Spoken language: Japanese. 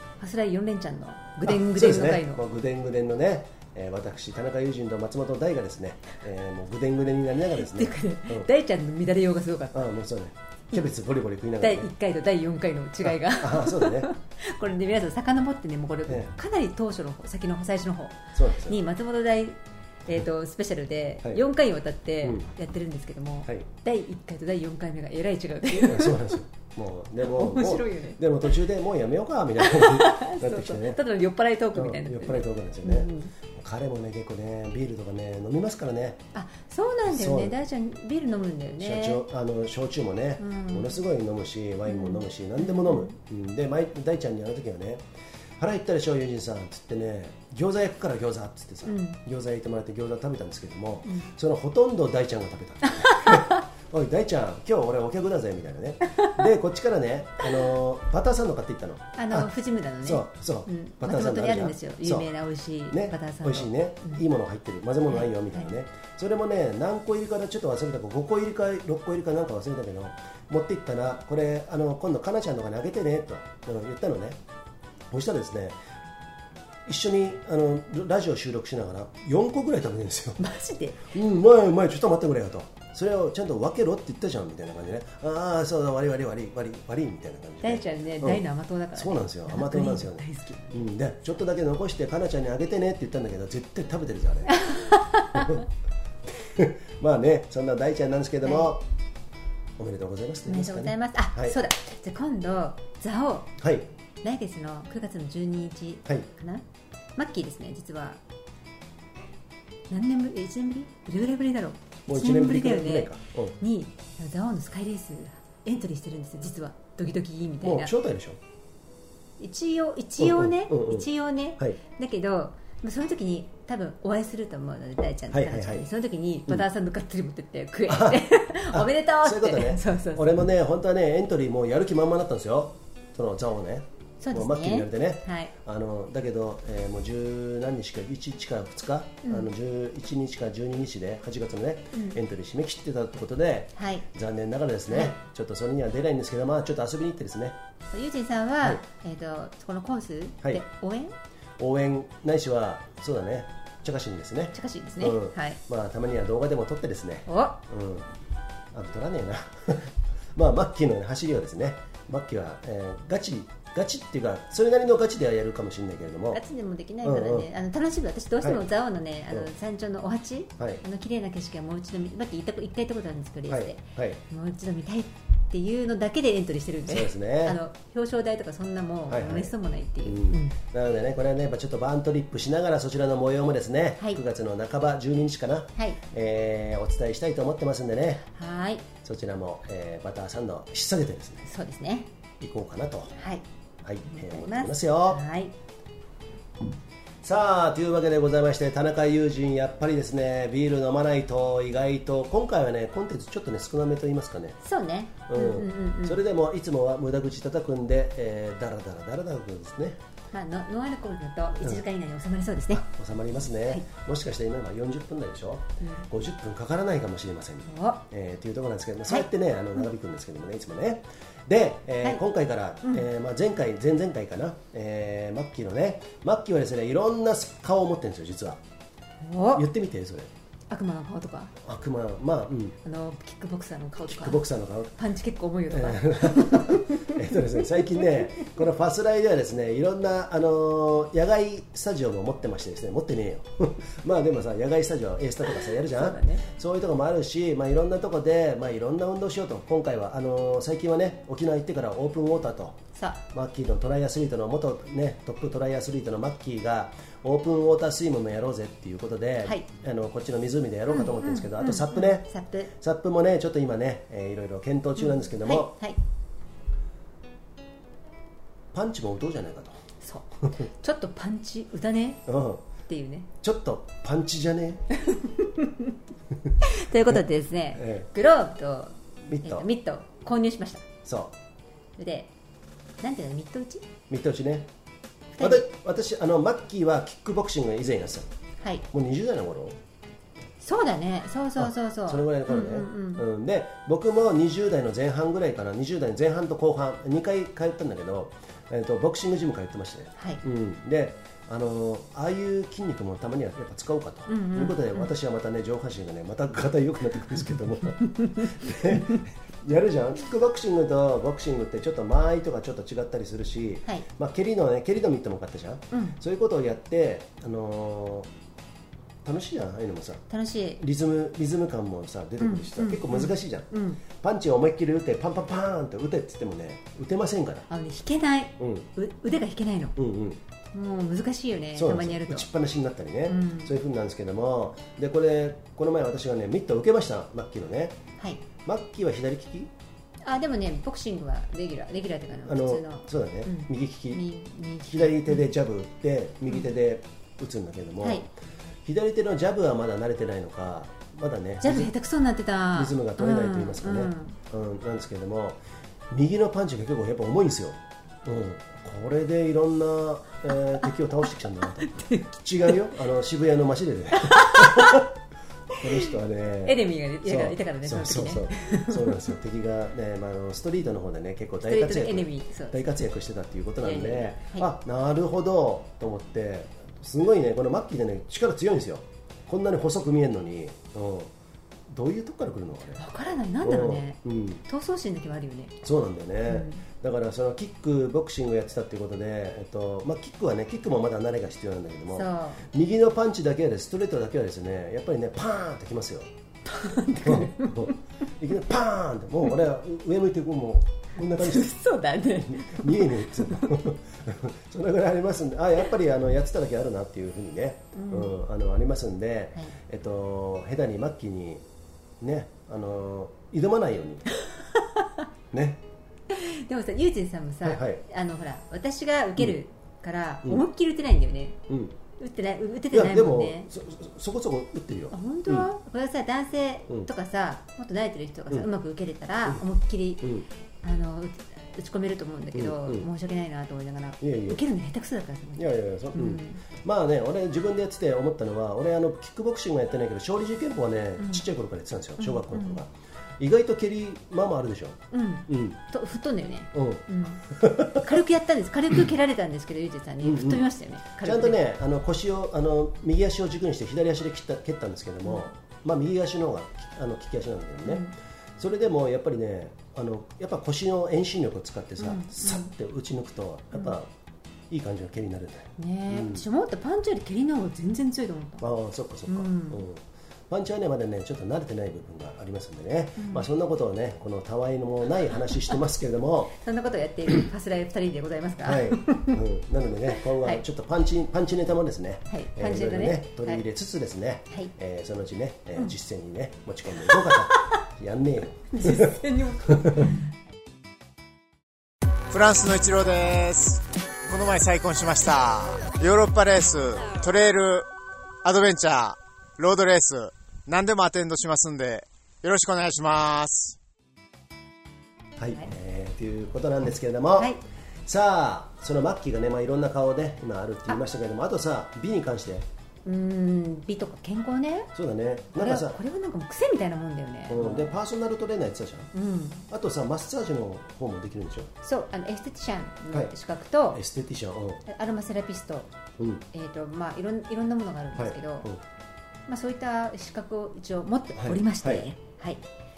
ァスライ4連チャンのぐでんぐそうででんすの回ねの、もうぐでんぐでんのね、えー私田中友人と松本大がですね、えーもうぐでんぐでんになりながらですっていねうかねうん大ちゃんの乱れようがすごかったああもうそうねキャベツボリボリ食いながら、第ね、 1回と第4回の違いがああそうだねこれね皆さん遡ってねもうこれええかなり当初の方先の方最初の方そうなんですよに松本大えー、とスペシャルではい4回にわたってうんやってるんですけども、はい第1回と第4回目がえらい違うっていうそうなんですよ。もうでも面白いよねもうでも途中でもうやめようかみたいな感じ になそうってきそてうね。 ただの酔っ払いトークうんみたいな、酔っ払いトークなんですよね、彼もね結構ねビールとかね飲みますからねあそうなんだよそうね大ちゃんビール飲むんだよ社ね長あの焼酎もね、うんものすごい飲むしワインも飲むし、何でも飲む、うん、で毎大ちゃんにあの時はね腹減ったでしょ友人さんっつってね餃子焼くから餃子っつってさ、うん餃子焼いてもらって餃子食べたんですけども、んそのほとんど大ちゃんが食べた おい大ちゃん今日俺お客だぜみたいなねでこっちからねあのバターサンド買っていったのあの藤村のねそうそう、ん、バター松サン本ドにあじるんゃですよそ有う名な美味しいねバターサンド美味しいね、うんいいもの入ってる混ぜ物ないよみたいなね、はそれもね何個入りかなちょっと忘れたか5個入りか6個入りかなんか忘れたけど持って行ったらこれあの今度かなちゃんのからあげてねとあの言ったのねそしたらですね一緒にあのラジオ収録しながら4個ぐらい食べてるんですよマジでうん、うまいうまい、ちょっと待ってくれよと。それをちゃんと分けろって言ったじゃんみたいな感じで、ね、ああ、そうだ、悪い悪い悪い悪い悪いみたいな感じで。大ちゃんねう大の甘党だからねそうなんですよ、甘党なんですよ、生クリーム大好うん、で、ちょっとだけ残して、かなちゃんにあげてねって言ったんだけど、絶対食べてるぞ、あ れ。まあね、そんな大ちゃんなんですけども、おめでとうございますおめでとうございます。あ、はいそうだ。じゃあ今度ザオす。はい、来月の9月の12日はいかな、マッキーですね実は何年ぶりえ1年ぶりどれぐらいぶりだろうもう1年ぶりだぐよらいねか。うんにザオのスカイレースエントリーしてるんですよ実はドキドキみたいもうな招待でしょ。一応一応ね、うんうんうんうん一応ね、はいだけどまあその時に多分お会いすると思うので大ちゃんとはいはいはい高橋君にその時にバターサンドがっつり持ってって食えって おめでとうそういうってことねそうそうそう俺もね本当はねエントリーもうやる気満々だったんですよその座をねそうですもねう末期になれてね、はいあのだけど、えーもう十何日か1日か2日、あの11日か12日で8月のね、エントリー締め切ってたってことで、はい残念ながらですね、ちょっとそれには出ないんですけどまあちょっと遊びに行ってですねユージンさんは、はいえー、とそこのコースはいで応援、応援ないしはそうだね茶菓子にですね茶菓子ですねうんはいまあたまには動画でも撮ってですねおはうん、あ撮らねえな まあマッキーの、走りはですねマッキーは、えーガチガチっていうかそれなりのガチではやるかもしれないけれどもガチでもできないからね、うんうんあの楽しみ私どうしてはもい蔵王のね、あうのん山頂のお鉢、はいあの綺麗な景色はもう一度見さっき行った一回行ったことあるんですけどレはいースで、はいもう一度見たいっていうのだけでエントリーしてるんでそうですねあの表彰台とかそんなもう、はいはいめっそうもないっていうう、んなのでねこれはねやっぱちょっとバーントリップしながらそちらの模様もですね、はい9月の半ば12日かな、はいえーお伝えしたいと思ってますんでねはーいそちらも、えーバターサンド引っ提げてですねそうですね行こうかなと、ははいいえー思っ思いておりますよはいさあというわけでございまして田中友人やっぱりですねビール飲まないと意外と今回はねコンテンツちょっとね少なめと言いますかねそうね、うんそれでもいつもは無駄口叩くんで、えー、だらだらだらだらとですね、まあ、ノノンアルコールだと1時間以内に収まりそうですね、収まりますね、もしかして今のは40分台でしょ、50分かからないかもしれません、おはえー、というところなんですけども、そうやってね、あの長引くんですけどもね、いつもね。で、えーはい今回から、えーまあ、前回、前々回かな、えーマッキーのね、マッキーはですね、いろんな顔を持ってるんですよ、実は。お言ってみて、それ。悪魔の顔とか悪魔、まあ、うん、あのキックボクサーの顔とキかックボクサーの顔。パンチ結構重いよとか、 えっとですね、最近ね、このファスライではですね、いろんな、あのー野外スタジオも持ってましてですね、持ってねえよ。 まあでもさ、野外スタジオ、エースタとかさ、やるじゃん。そうだねそういうとこもあるし、まあ、いろんなとこで、まあ、いろんな運動しようと、今回は、あのー最近はね、沖縄行ってからオープンウォーターと、さあマッキーのトライアスリートの元、ね、トップトライアスリートのマッキーが、オープンウォータースイムもやろうぜっていうことで、はいあのこっちの湖でやろうかと思ってるんですけど、あとサップね、サップサップもね、ちょっと今ね、えーいろいろ検討中なんですけども、はいはいパンチも打とうじゃないかと。そうちょっとパンチうだねうんっていうねちょっとパンチじゃ ねということでですね、ええグローブとミットえっとミットを購入しましたそそれでなんていうのミット打ちう見通しね二人私私あのマッキーはキックボクシング以前やってたはいもう20代の頃そうだねそうそうそうそうそれぐらいの頃ね、ううんんうんうんで僕も20代の前半ぐらいかな20代の前半と後半2回通ったんだけど、えっとボクシングジム通ってまして、はいうん、であのーああいう筋肉もたまにはやっぱ使おうかと、うんうんということで私はまたね上半身がねまた肩良くなってくるんですけどもでやるじゃんキックボクシングとボクシングってちょっと間合いとかちょっと違ったりするし、はいまあ、蹴りのね蹴りのミットも買ったじゃん、うんそういうことをやって、あのー楽しいじゃんああいうのもさ楽しいリズムリズム感もさ出てくるしさ、うんうん結構難しいじゃん、うんパンチを思いっきり打ってパンパンパーンって打てって言ってもね打てませんから、あのね引けないうん、う腕が引けないのうんうんもう難しいよねそたうなまんでにすやるよと打ちっぱなしになったりね、うんそういうふうなんですけどもでこれこの前私がねミットを受けましたマッキーのねはいマッキーは左利きあでもねボクシングはレギュラーレギュラーっていうかああの普の通のそうだね、うん右利きみみ左手でジャブ打って右手で打つんだけども、はい左手のジャブはまだ慣れてないのかまだねジャブ下手くそになってたリズムが取れないと言いますかね、ううんうんんなんですけれども右のパンチが結構やっぱ重いんですよ、うん、これでいろんな、えー敵を倒してきたんだ なと違うよあの渋谷のマシでねこの人はねエレミーがいたからそういたかそらねうそそのう時そねうそうなんですよ敵が、ねまあ、あのストリートの方でね結構スト大レート活でエネミ躍ーそう大活躍してたっていうことなんでいやいやいやはあなるほどと思ってすごいねこのマッキーでね力強いんですよこんなに細く見えるのに、うん、どういうとこから来るのかねわからないなんだろうねうんうん闘争心だけはあるよねそうなんだよね、だからそのキックボクシングやってたっていうことで、えっとまあ、キックはねキックもまだ慣れが必要なんだけどそもう右のパンチだけはねストレートだけはですねやっぱりねパーンってきますようんいきなりパーンってもう俺は上向いてこうもうこんな 感じでそうだね見えねえっつうのそれぐらいありますんであやっぱりあのやってただけあるなっていうふうにね、うんあのありますんで、はいえっと下手に末期にねあの挑まないように ねでもさユージンさんもさ、はいはいあのほら私が受けるからうん思いっきり打てないんだよね、うん打ってない打ていてやないでもんもねそそそこそこ打ってるよあ本当、うんこれはさ男性とかさ、もっと慣れてる人がさ、ううんまく受けれたら、思いっきり、うんあの打ち打ち込めると思うんだけど、うんうん申し訳ないなと思いながらいやいや受けるの下手くそだからさいやいやいやそ、うんうんまあね俺自分でやってて思ったのは俺あのキックボクシングはやってないけど勝利寺拳法はね、ちっちゃい頃からやってたんですよ小学校の頃が、意外と蹴りまあまああるでしょうんうんと吹っ飛んだよね、うんうん、 軽くやったんです軽く蹴られたんですけどユージンさんに、うんうん吹っ飛びましたよねち軽ゃんくとねあの腰をあの右足を軸にして左足で切った蹴ったんですけども、まあ、右足の方がきあの利き足なんだけどね、それでもやっぱりねあのやっぱ腰の遠心力を使ってさ、さって打ち抜くとやっぱ、いい感じの蹴りになるんだよねえ、私思ったパンチより蹴りの方が全然強いと思ったああそっかそっか、うんパンチはねまだねちょっと慣れてない部分がありますんでね、まあそんなことをねこのたわいのもない話してますけれどもそんなことをやってい るファスライ二人でございますか、はい、 うん、なのでね今後ははいちょっとパンチ、パンチネタもですね、はいえーパンチネタねいろいろ取り入れつつですね、はいえーそのうちね、えー実践にね持ち込んでいこうかとやんねえよフランスのイチローです。この前再婚しました。ヨーロッパレース、トレイル、アドベンチャー、ロードレース、何でもアテンドしますんで、よろしくお願いします。はい、えーということなんですけれども、はいさあそのマッキーがね、まあ、いろんな顔で今あるって言いましたけれどもあとさ美に関してうーん美とか健康ねそうだねこなんれかはさこれはなんかもう癖みたいなもんだよねうん、でパーソナルトレーナーやってたじゃうんんあとさマッサージの方もできるんでしょそうあのエステティシャンはいの資格と、エステティシャンアロマセラピスト、うん、うんえーとまあ、いろんいろんなものがあるんですけど、うんまあ、そういった資格を一応持っておりまして、ははいいはい